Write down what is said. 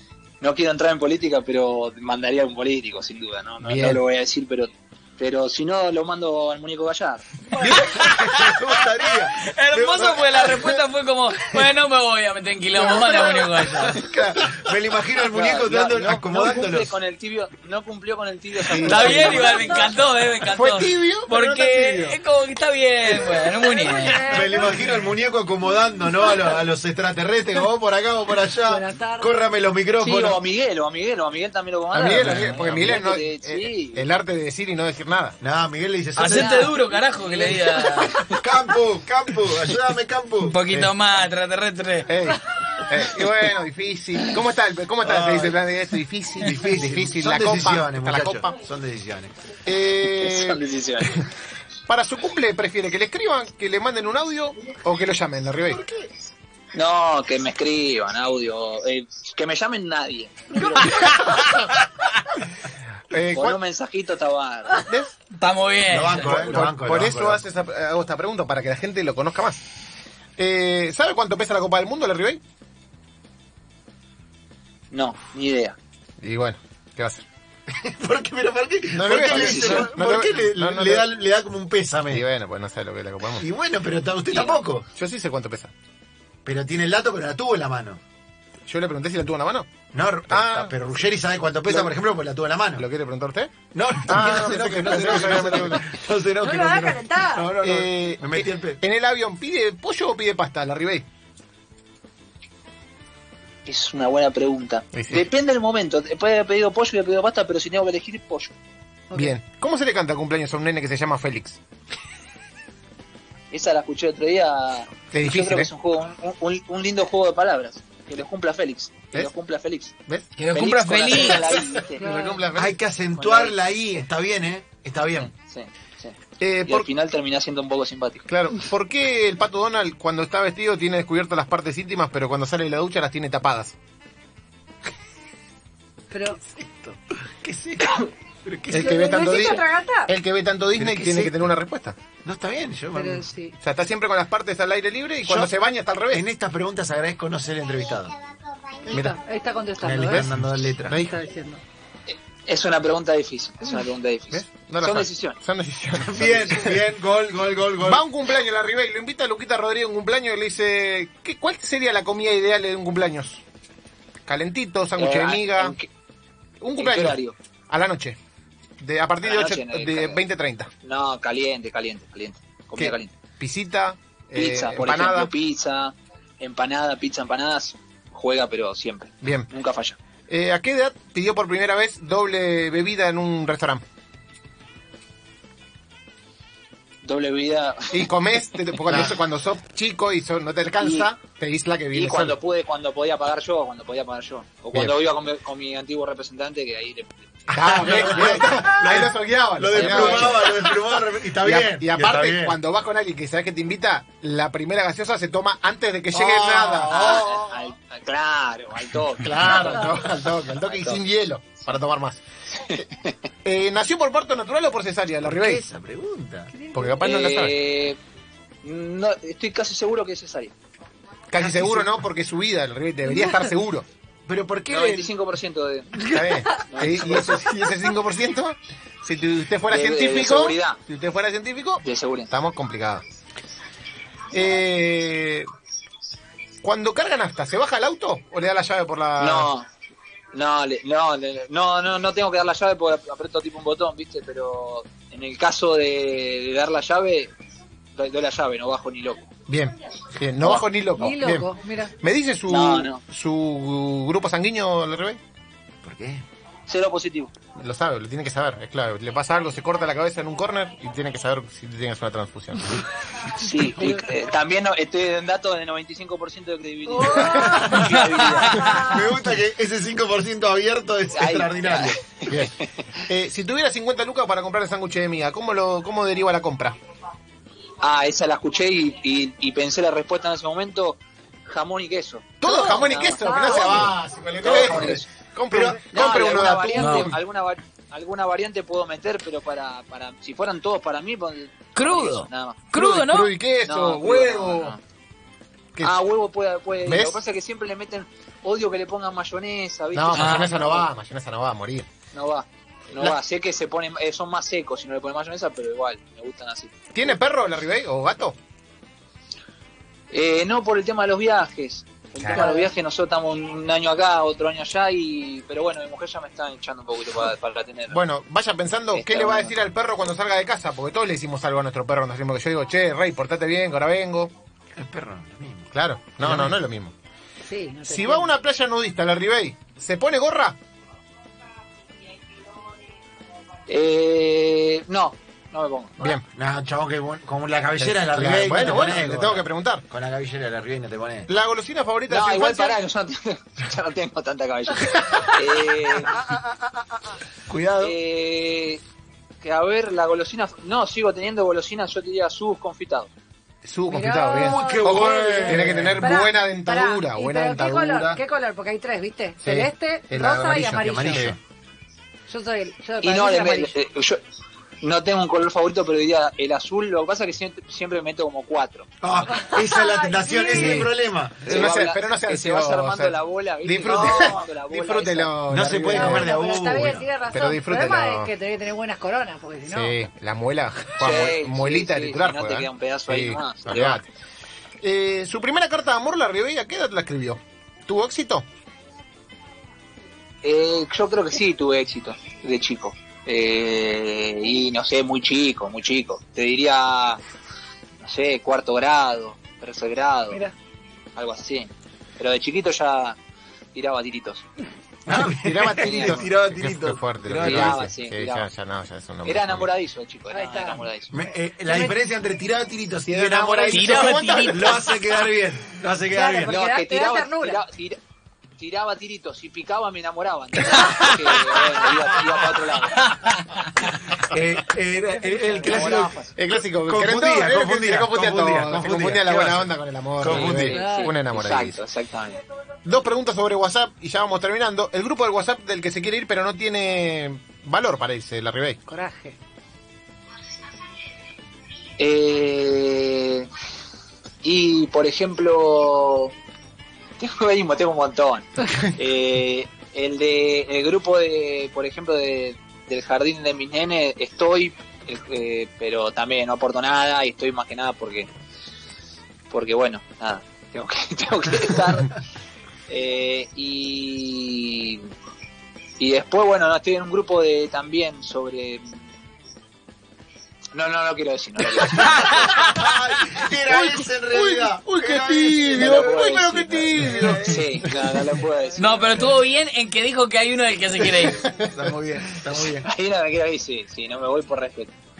no quiero entrar en política, pero mandaría a un político, sin duda, ¿no? No, Bien. no lo voy a decir, pero pero si no, lo mando al muñeco Gallardo. Me gustaría. Hermoso, pues la respuesta fue como, bueno, me voy a meter en quilombo, manda a Unión Guaya. Claro, Me lo imagino al muñeco No, dando- no, no acomodándolo. cumple con el tibio, no cumplió con el tibio. Está bien, igual, me encantó, eh, me encantó. Fue tibio, pero no tan Porque tibio. es como que está bien, bueno, muy bien. me lo imagino al muñeco acomodando, ¿no? A, los- a los extraterrestres, como vos por acá, vos por allá. Buenas tardes. Córrame los Sí, o a micrófonos. Miguel, o a Miguel, o a Miguel también A lo comanda. Miguel, a Miguel, porque A Miguel no, te- eh, sí. el arte de decir y no decir nada. No, Miguel le dice, "Sos Hacete duro, carajo, que le diga el- Campo, campo, ayúdame, campo. un poquito más extraterrestre. Ey, ey, y bueno, difícil. ¿Cómo está? el- ¿Cómo está? Te dice el plan de esto, difícil. Difícil, difícil. Son La copa, decisiones, está la muchachos, copa. Son decisiones. Eh, Son decisiones. para su cumple, ¿prefiere que le escriban, que le manden un audio o que lo llamen, la Ribey? No, que me escriban audio. eh, que me llamen nadie. Eh, Con ¿cuál- un mensajito tabar. ¿ves? Está muy bien. Lo banco, eh, Por, lo banco. por lo eso banco, lo hace esta- hago esta pregunta, para que la gente lo conozca más. Eh, ¿Sabe cuánto pesa la Copa del Mundo, Larry Bay? No, ni idea. Y bueno, ¿qué va a hacer? banco. ¿Por qué, pero por qué, No, por no, qué no, le, no, dice- no, por no, qué le- no, no, le no. da, le da como un Y pésame? bueno, pues no sabe lo que es la Copa del Mundo. Y bueno, pero ta- usted tampoco. Yo sí sé cuánto pesa. Pero tiene el dato, pero la tuvo en la mano. Yo le pregunté si la tuvo en la mano. No, pero- Ah. pero Ruggeri sabe cuánto pesa, Lo- por ejemplo, porque la tuvo en la mano. ¿Lo quiere preguntar usted? No, no, Ah, no se pensé enoje, que- no se pensé que enoje, sabía no se meterlo. enoje, no se enoje, No lo haga se enoje. calentar. No, no, no, Eh, me metí el pe... En el avión, ¿pide pollo o pide pasta, Larry Bay? Es una buena pregunta. Sí, sí. Depende del momento. Puede haber pedido pollo y he pedido pasta, pero si tengo que elegir pollo. Bien. ¿Cómo se le canta cumpleaños a un nene que se llama Félix? Esa la escuché otro día. Qué difícil, Yo creo que ¿eh? es un, juego, un- un, un lindo juego de palabras. Que lo cumpla Félix. Que ¿Ves? lo cumpla Félix. ¿Ves? Que lo cumpla con la feliz. tecla ahí, ¿viste? Claro. Hay que acentuar la I, está bien, ¿eh? Está bien. Sí, sí. Eh, Y por- al final termina siendo un poco simpático. Claro, ¿por qué el pato Donald cuando está vestido tiene descubiertas las partes íntimas, pero cuando sale de la ducha las tiene tapadas? Pero, ¿Qué es esto? ¿Pero qué es El esto? que ve ¿No tanto, hiciste Di- otra gata? el que ve tanto Disney ¿Pero qué tiene es que tener una respuesta. No está bien, yo... pero sí. O sea, está siempre con las partes al aire libre y cuando Yo- se baña está al revés. En estas preguntas agradezco no ser entrevistado. Ahí Mira. está, ahí está Me contestando, le ¿ves? están dando letra. ¿No, hija? Está diciendo. Es una pregunta difícil. Es una ¿Eh? pregunta difícil. ¿Ves? No la Son sabe. decisiones. Son decisiones. Bien, bien, gol, gol, gol, gol. Va a un cumpleaños la Ribey, lo invita a Luquita Rodríguez a un cumpleaños y le dice, ¿qué, ¿cuál sería la comida ideal de un cumpleaños? Calentito, sándwich de Eh, miga, ¿en qué- un en qué cumpleaños horario? a la noche. De, a partir A de, la 8, noche en el de cagado. 20.30. No, caliente, caliente, caliente. Comida ¿Qué? caliente. Pisita, eh, Pizza, por empanada. ejemplo, pizza, empanada, pizza, empanadas. Juega, pero siempre. Bien. Nunca falla. Eh, ¿A qué edad pidió por primera vez doble bebida en un restaurante? Doble vida. Y comés, te- te- cuando, cuando sos chico y so- no te alcanza, te dice la que Ah. Y viene cuando sola. pude, cuando podía pagar yo, cuando podía pagar yo. O cuando iba con mi, con mi antiguo representante, que ahí le- Ah, bien, bien. Ahí lo soñaba. Lo soñaba. desplumaba, lo desplumaba. Y está Y, a- bien. y aparte, está bien. cuando vas con alguien que sabes que te invita, la primera gaseosa se toma antes de que llegue Oh. nada. Oh. Ah, al- al- claro, al toque. Claro, al toque, al toque, al toque y Al toque. sin hielo, para tomar más. Eh, ¿Nació por parto natural o por cesárea, la ¿Qué Ribey? es esa pregunta? Porque capaz no la sabes. Eh, no, estoy casi seguro que es cesárea. Casi seguro, ¿no? Porque es su vida, la Ribey debería estar seguro. Pero ¿por qué? le- 95% de, Está bien. Y, y ese, y ese 5%, si tu- usted fuera De- de- de científico, seguridad. si usted fuera científico, de seguridad. estamos complicados. Eh, cuando cargan hasta, ¿se baja el auto o le da la llave por la.? No, no, le- no, le- no, no, no tengo que dar la llave porque aprieto tipo un botón, ¿viste? Pero en el caso de, de dar la llave, doy, doy la llave, no bajo ni loco. Bien, bien, no bajo ni loco. Ni loco, mira. Bien. ¿Me dice su, No, no. su grupo sanguíneo, al revés? ¿Por qué? Cero positivo. Lo sabe, lo tiene que saber, es clave. Le pasa algo, se corta la cabeza en un corner y tiene que saber si tiene que hacer una transfusión. Sí, estoy- eh, también no- estoy en datos de 95% de credibilidad. Oh. Oh. Me gusta que ese 5% abierto es Ay. extraordinario. Bien. Eh, si tuviera 50 lucas para comprar el sándwich de miga, ¿cómo, lo, ¿cómo deriva la compra? Ah, esa la escuché y, y- y pensé la respuesta en ese momento, jamón y queso. Todo No, jamón y no, queso, no, que no sea no, básico, le- Todo jamón y queso. Compre, un- No, compre y uno de alguna atún. variante, alguna, va- alguna variante puedo meter, pero para, para si fueran todos para mí, pon- Crudo. nada más. Crudo, ¿no? Crudo y queso, No, crudo, huevo. no, no. ¿Qué? Ah, huevo puede, puede. ¿Ves? Lo que pasa es que siempre le meten odio que le pongan mayonesa, ¿viste? no, Eso mayonesa no va, mayonesa no va a morir. No va. No La- va, sé que se ponen, eh, son más secos si no le ponen mayonesa, pero igual, me gustan así. ¿Tiene perro la Ribey o gato? Eh, no por el tema de los viajes. El Claro. tema de los viajes, nosotros estamos un año acá, otro año allá, y pero bueno, mi mujer ya me está hinchando un poquito para, para tener. Bueno, vaya pensando Está qué le va a bueno. decir al perro cuando salga de casa, porque todos le decimos algo a nuestro perro cuando salimos. Que yo digo, che, Rey, portate bien, que ahora vengo. El perro, lo mismo. Claro, no, no, no es lo mismo. Sí, no te Si va a entiendo. una playa nudista, la Ribey, ¿se pone gorra? Eh, no, no me pongo. Bien. No, chabón, que buen- con la cabellera de la Claro, Ribey. Bueno, no te bueno, ponés, le gorra. tengo que preguntar. Con la cabellera de la Ribey no te pones. La golosina favorita de No, su igual infancia? pará, que yo no tengo, yo no tengo tanta cabellera. Eh, Cuidado. eh, que a ver, la golosina. No, sigo teniendo golosinas, yo diría sus confitados. Su Mirá. confitado, bien. Uy, qué Ojo, bueno. Tiene que tener Pará, buena pará. dentadura, ¿Y buena pero dentadura. ¿Qué color? ¿Qué color? Porque hay tres, ¿viste? Sí, Celeste, el rosa y amarillo, amarillo. el amarillo. Yo soy el. Yo, Y para no, mí es le el me- amarillo. eh, yo no tengo un color favorito, pero diría el azul. Lo que pasa es que siempre, siempre meto como cuatro. Ah, esa es la tentación, Sí. ese es el problema. Sí, no va sé, habla- pero no sea que se vas ansioso, armando o sea, la bola. ¿viste? disfrute- Vas armando la bola esa. Disfrútelo. No la se puede vida. Bueno, comer de a pero Está uno. bien, tiene razón. Pero el problema disfrútelo. es que tenés que tener buenas coronas, porque si no. Sí, la muela. Sí, Juan, mue- sí, muelita sí, de titular. si no te juega, queda un pedazo ¿eh? ahí nomás, Sí, te olvidate. Eh, su primera carta de amor la Ribeira, ¿a qué edad la escribió? ¿Tuvo éxito? Eh, yo creo que sí tuve éxito de chico. Eh, y no sé, muy chico, muy chico. Te diría, no sé, cuarto grado, tercer grado, Mira, algo así. Pero de chiquito ya tiraba tiritos. tiraba tiritos. Ah, Tiraba Qué- tiritos. Qué fuerte lo Tiraba que tiritos. dice. Sí, Sí, tiraba. ya, ya no, ya es un hombre. Era enamoradizo de chico, era Ahí está. enamoradizo. Me- eh, la diferencia entre tirado tiritos y enamoradizo Tiraba tiritos. lo hace quedar bien. Lo hace quedar Claro, bien. porque da- te da ternura. tira- tira- tiraba tiritos y picaba, me enamoraba. Porque, bueno, iba, iba para otro lado. Eh, era- era el clásico. Enamoraba fácil. El clásico. Confundía, querendón, era el que confundía, se confundía, todo, confundía, se confundía. confundía la ¿Qué buena pasa? onda con el amor. Confundía. Ribeira, Sí, Un enamoradizo. Exacto, exactamente. Dos preguntas sobre WhatsApp y ya vamos terminando. El grupo del WhatsApp del que se quiere ir, pero no tiene valor, parece, la Ribey. coraje. Eh, y por ejemplo, tengo ahí, tengo un montón. Eh, el de el grupo de, por ejemplo, de- del jardín de mis nenes, estoy, eh, pero también no aporto nada y estoy más que nada porque, porque bueno, nada, tengo que, tengo que estar. Eh, y y después, bueno, no, estoy en un grupo de también sobre. No, no, no quiero decir, no lo quiero decir. Era ese en realidad. uy, qué Era ese. tibio, No lo puedo uy, pero qué decir, tibio. Sí, no, no lo puedo decir. No, pero estuvo bien en que dijo que hay uno del que se quiere ir. Está muy bien, está muy bien. Ahí no me quiero ir, sí, sí, no me voy por respeto.